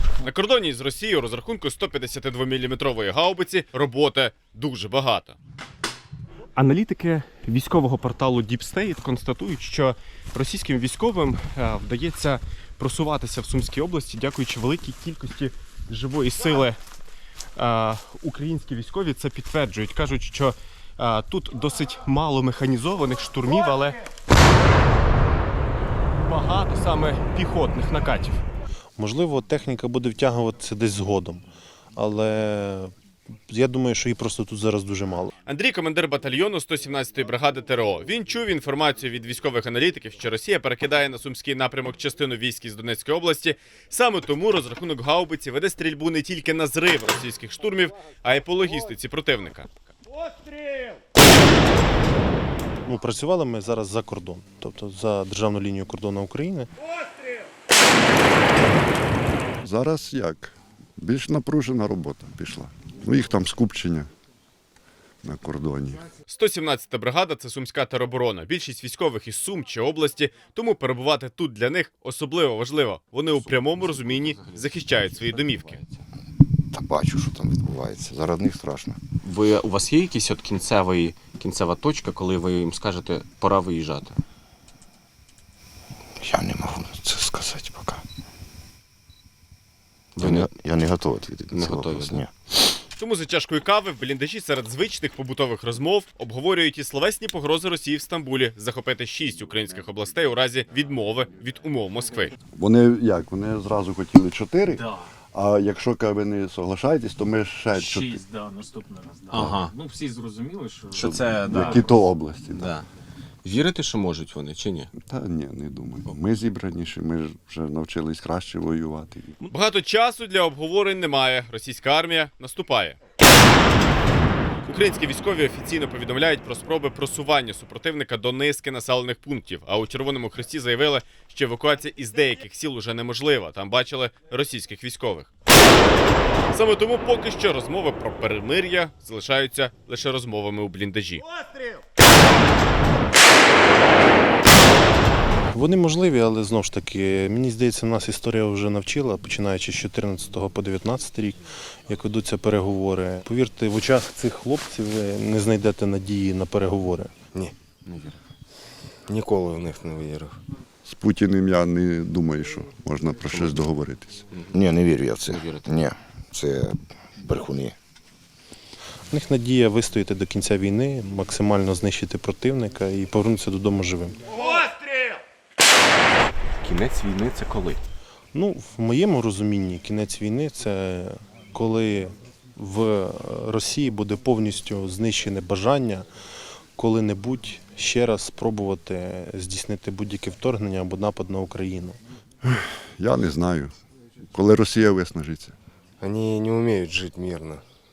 На кордоні з Росією розрахунку 152-мм гаубиці роботи дуже багато. Аналітики військового порталу Deep State констатують, що російським військовим е, вдається просуватися в Сумській області, дякуючи великій кількості живої сили. Е, Українські військові це підтверджують. кажуть, що тут досить мало механізованих штурмів, але багато саме піхотних накатів. можливо техніка буде втягуватися десь згодом. Але я думаю, що її просто тут зараз дуже мало. Андрій, командир батальйону 117-ї бригади ТРО. Він чув інформацію від військових аналітиків, що Росія перекидає на сумський напрямок частину військ із Донецької області. Саме тому розрахунок гаубиці веде стрільбу не тільки на зрив російських штурмів, а й по логістиці противника. Ну, працювали ми зараз за кордон, тобто за державну лінію кордону України. Зараз як? Більш напружена робота пішла. Ну, їх там скупчення на кордоні. 117-та бригада це сумська тероборона. Більшість військових із Сум чи області, тому перебувати тут для них особливо важливо. Вони у прямому розумінні захищають свої домівки. Та бачу, що там відбувається. Заради них страшно. Ви у вас є якийсь от кінцевий кінцева точка, коли ви їм скажете пора виїжджати? Я не можу це сказати поки. Ви Я не я не готовий відповідати Не на цей готові, вопрос. да? Ні. Тому за чашкою кави в бліндажі серед звичних побутових розмов обговорюють і словесні погрози Росії в Стамбулі захопити шість українських областей у разі відмови від умов Москви. Вони як? Вони зразу хотіли чотири, а якщо каже, ви не соглашаєтесь, то ми ще чотири. Шість, да, наступний раз. Да. Ага. Ну, всі зрозуміли, що, Що це да. Які то області. Да. Да. Вірите, що можуть вони чи ні? Та ні, не думаю. Ми зібраніші, ми ж вже навчились краще воювати. Багато часу для обговорень немає. Російська армія наступає. Українські військові офіційно повідомляють про спроби просування супротивника до низки населених пунктів. А у Червоному Хресті заявили, що евакуація із деяких сіл уже неможлива. Там бачили російських військових. Саме тому поки що розмови про перемир'я залишаються лише розмовами у бліндажі. Вони можливі, але знову ж таки, мені здається, нас історія вже навчила, починаючи з 14 по 19 рік, як ведуться переговори. Повірте, в очах цих хлопців ви не знайдете надії на переговори. Ні. Ніколи в них не вірив. З Путіним я не думаю, що можна про щось договоритися. Ні, не вірю я в це. Не? Ні, це брехуни. У них надія вистояти до кінця війни, максимально знищити противника і повернутися додому живим. Кінець війни це коли? Ну, в моєму розумінні, кінець війни це коли в Росії буде повністю знищене бажання коли-небудь ще раз спробувати здійснити будь-яке вторгнення або напад на Україну. Я не знаю. Коли Росія виснажиться. Они не умеют жить мирно,